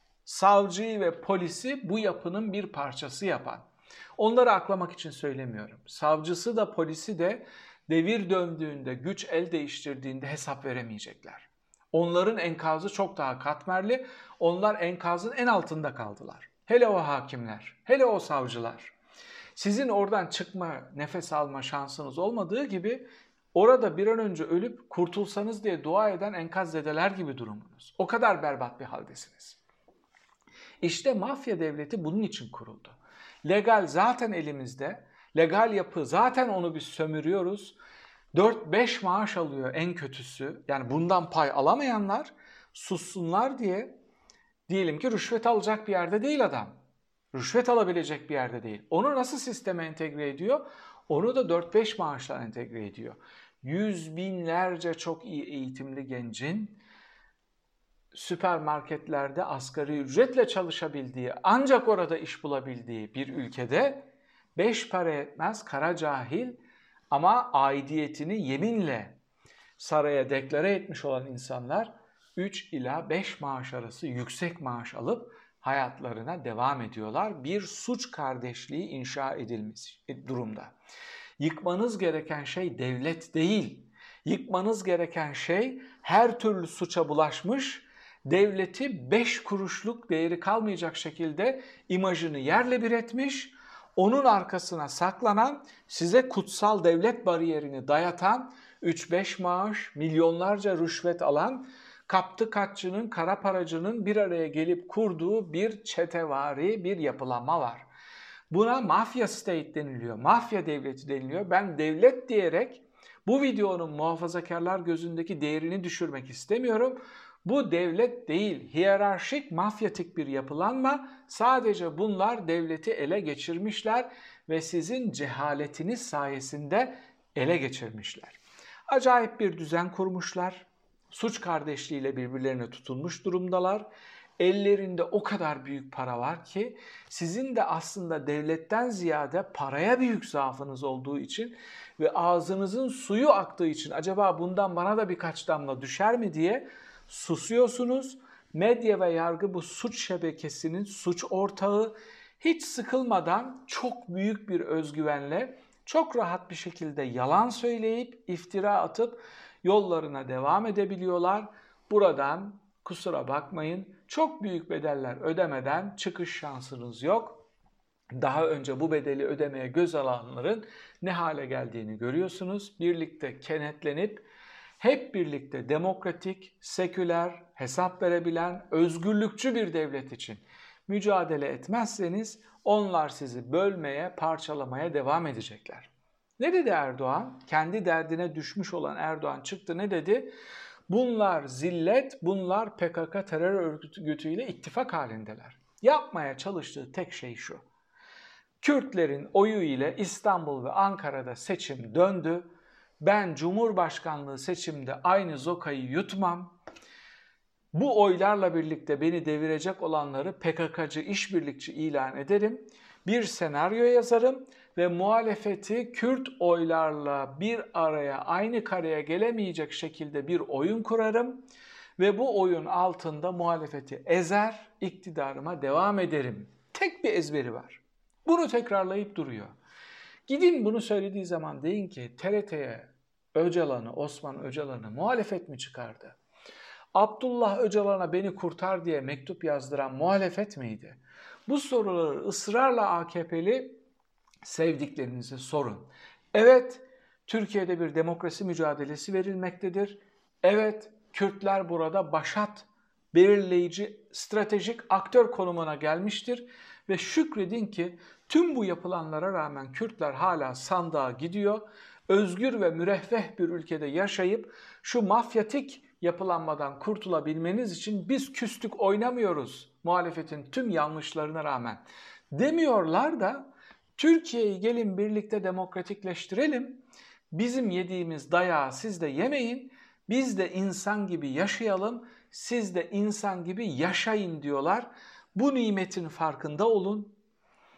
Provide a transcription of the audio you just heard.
Savcıyı ve polisi bu yapının bir parçası yapan. Onları aklamak için söylemiyorum. Savcısı da polisi de devir döndüğünde, güç el değiştirdiğinde hesap veremeyecekler. Onların enkazı çok daha katmerli. Onlar enkazın en altında kaldılar. Hele o hakimler, hele o savcılar. Sizin oradan çıkma, nefes alma şansınız olmadığı gibi orada bir an önce ölüp kurtulsanız diye dua eden enkaz zedeler gibi durumunuz. O kadar berbat bir haldesiniz. İşte mafya devleti bunun için kuruldu. Legal zaten elimizde. Legal yapı zaten onu biz sömürüyoruz. 4-5 maaş alıyor en kötüsü. Yani bundan pay alamayanlar sussunlar diye diyelim ki rüşvet alacak bir yerde değil adam. Rüşvet alabilecek bir yerde değil. Onu nasıl sisteme entegre ediyor? Onu da 4-5 maaşla entegre ediyor. Yüz binlerce çok iyi eğitimli gencin süpermarketlerde asgari ücretle çalışabildiği, ancak orada iş bulabildiği bir ülkede beş para etmez kara cahil ama aidiyetini yeminle saraya deklare etmiş olan insanlar 3 ila 5 maaş arası yüksek maaş alıp hayatlarına devam ediyorlar. Bir suç kardeşliği inşa edilmiş durumda. Yıkmanız gereken şey devlet değil. Yıkmanız gereken şey her türlü suça bulaşmış, devleti 5 kuruşluk değeri kalmayacak şekilde imajını yerle bir etmiş, onun arkasına saklanan, size kutsal devlet bariyerini dayatan, 3-5 maaş, milyonlarca rüşvet alan, kaptı kaççının, kara paracının bir araya gelip kurduğu bir çetevari bir yapılanma var. Buna mafya state deniliyor, mafya devleti deniliyor. Ben devlet diyerek bu videonun muhafazakarlar gözündeki değerini düşürmek istemiyorum. Bu devlet değil, hiyerarşik mafyatik bir yapılanma. Sadece bunlar devleti ele geçirmişler ve sizin cehaletiniz sayesinde ele geçirmişler. Acayip bir düzen kurmuşlar. Suç kardeşliğiyle birbirlerine tutulmuş durumdalar. Ellerinde o kadar büyük para var ki sizin de aslında devletten ziyade paraya büyük zaafınız olduğu için ve ağzınızın suyu aktığı için acaba bundan bana da birkaç damla düşer mi diye susuyorsunuz. Medya ve yargı bu suç şebekesinin suç ortağı hiç sıkılmadan çok büyük bir özgüvenle çok rahat bir şekilde yalan söyleyip iftira atıp yollarına devam edebiliyorlar. Buradan kusura bakmayın çok büyük bedeller ödemeden çıkış şansınız yok. Daha önce bu bedeli ödemeye göz alanların ne hale geldiğini görüyorsunuz. Birlikte kenetlenip hep birlikte demokratik, seküler, hesap verebilen, özgürlükçü bir devlet için mücadele etmezseniz onlar sizi bölmeye, parçalamaya devam edecekler. Ne dedi Erdoğan? Kendi derdine düşmüş olan Erdoğan çıktı ne dedi? Bunlar zillet, bunlar PKK terör örgütüyle ittifak halindeler. Yapmaya çalıştığı tek şey şu. Kürtlerin oyu ile İstanbul ve Ankara'da seçim döndü. Ben Cumhurbaşkanlığı seçimde aynı zokayı yutmam. Bu oylarla birlikte beni devirecek olanları PKK'cı işbirlikçi ilan ederim. Bir senaryo yazarım ve muhalefeti Kürt oylarla bir araya aynı kareye gelemeyecek şekilde bir oyun kurarım ve bu oyun altında muhalefeti ezer, iktidarıma devam ederim. Tek bir ezberi var. Bunu tekrarlayıp duruyor. Gidin bunu söylediği zaman deyin ki TRT'ye Öcalan'ı, Osman Öcalan'ı muhalefet mi çıkardı? Abdullah Öcalan'a beni kurtar diye mektup yazdıran muhalefet miydi? Bu soruları ısrarla AKP'li sevdiklerinize sorun. Evet, Türkiye'de bir demokrasi mücadelesi verilmektedir. Evet, Kürtler burada başat, belirleyici, stratejik aktör konumuna gelmiştir. Ve şükredin ki tüm bu yapılanlara rağmen Kürtler hala sandığa gidiyor. Özgür ve müreffeh bir ülkede yaşayıp şu mafyatik yapılanmadan kurtulabilmeniz için biz küstük oynamıyoruz muhalefetin tüm yanlışlarına rağmen demiyorlar da Türkiye'yi gelin birlikte demokratikleştirelim. Bizim yediğimiz dayağı siz de yemeyin. Biz de insan gibi yaşayalım. Siz de insan gibi yaşayın diyorlar. Bu nimetin farkında olun.